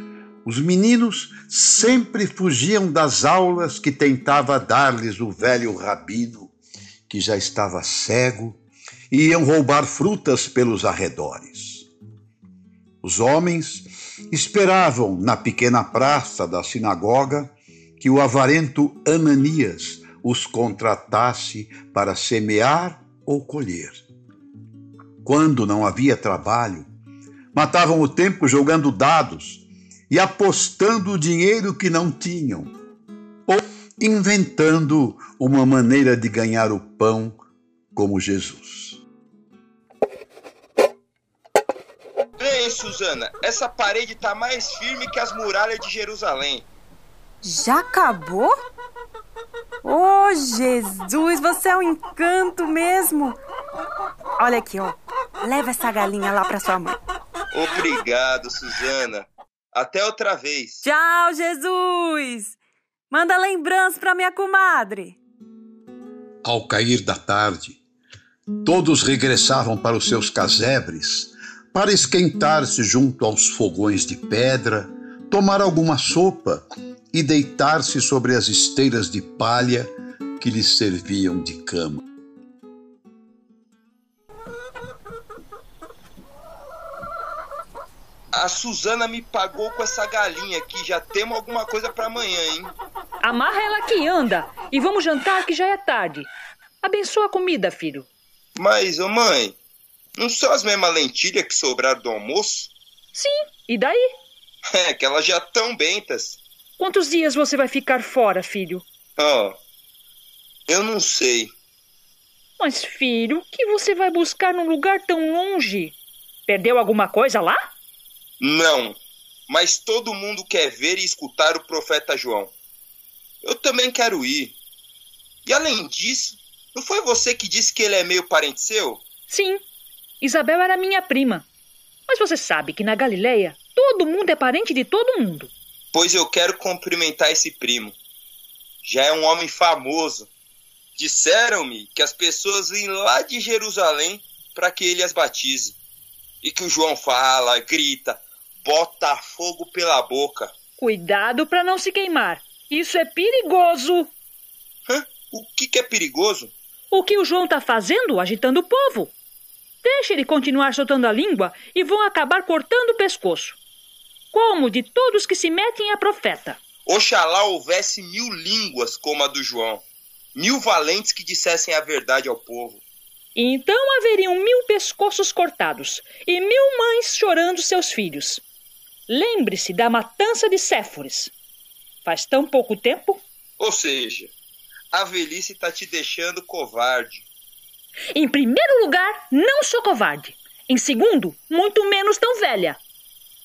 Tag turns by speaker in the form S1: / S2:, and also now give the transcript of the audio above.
S1: Os meninos sempre fugiam das aulas que tentava dar-lhes o velho rabino, que já estava cego, e iam roubar frutas pelos arredores. Os homens esperavam na pequena praça da sinagoga que o avarento Ananias os contratasse para semear ou colher. Quando não havia trabalho, matavam o tempo jogando dados e apostando o dinheiro que não tinham, ou inventando uma maneira de ganhar o pão como Jesus.
S2: Bem, Suzana, essa parede tá mais firme que as muralhas de Jerusalém.
S3: Já acabou? Oh, Jesus, você é um encanto mesmo. Olha aqui, ó. Leva essa galinha lá pra sua mãe.
S2: Obrigado, Suzana. Até outra vez.
S3: Tchau, Jesus. Manda lembrança pra minha comadre.
S1: Ao cair da tarde, todos regressavam para os seus casebres para esquentar-se junto aos fogões de pedra, tomar alguma sopa e deitar-se sobre as esteiras de palha que lhes serviam de cama.
S2: A Suzana me pagou com essa galinha aqui. Já temos alguma coisa para amanhã, hein?
S4: Amarra ela que anda e vamos jantar que já é tarde. Abençoa a comida, filho.
S2: Mas, ô mãe, não são as mesmas lentilhas que sobraram do almoço?
S4: Sim, e daí?
S2: É, que elas já estão bentas.
S4: Quantos dias você vai ficar fora, filho?
S2: Oh, eu não sei.
S4: Mas, filho, o que você vai buscar num lugar tão longe? Perdeu alguma coisa lá?
S2: Não, mas todo mundo quer ver e escutar o profeta João. Eu também quero ir. E além disso, não foi você que disse que ele é meio parente seu?
S4: Sim, Isabel era minha prima. Mas você sabe que na Galileia todo mundo é parente de todo mundo.
S2: Pois eu quero cumprimentar esse primo. Já é um homem famoso. Disseram-me que as pessoas vêm lá de Jerusalém para que ele as batize. E que o João fala, grita, bota fogo pela boca.
S4: Cuidado para não se queimar. Isso é perigoso.
S2: Hã? O que, que é perigoso?
S4: O que o João está fazendo, agitando o povo. Deixe ele continuar soltando a língua e vão acabar cortando o pescoço. Como de todos que se metem a profeta.
S2: Oxalá houvesse mil línguas como a do João. Mil valentes que dissessem a verdade ao povo.
S4: Então haveriam mil pescoços cortados e mil mães chorando seus filhos. Lembre-se da matança de Séforis. Faz tão pouco tempo?
S2: Ou seja, a velhice está te deixando covarde.
S4: Em primeiro lugar, não sou covarde. Em segundo, muito menos tão velha.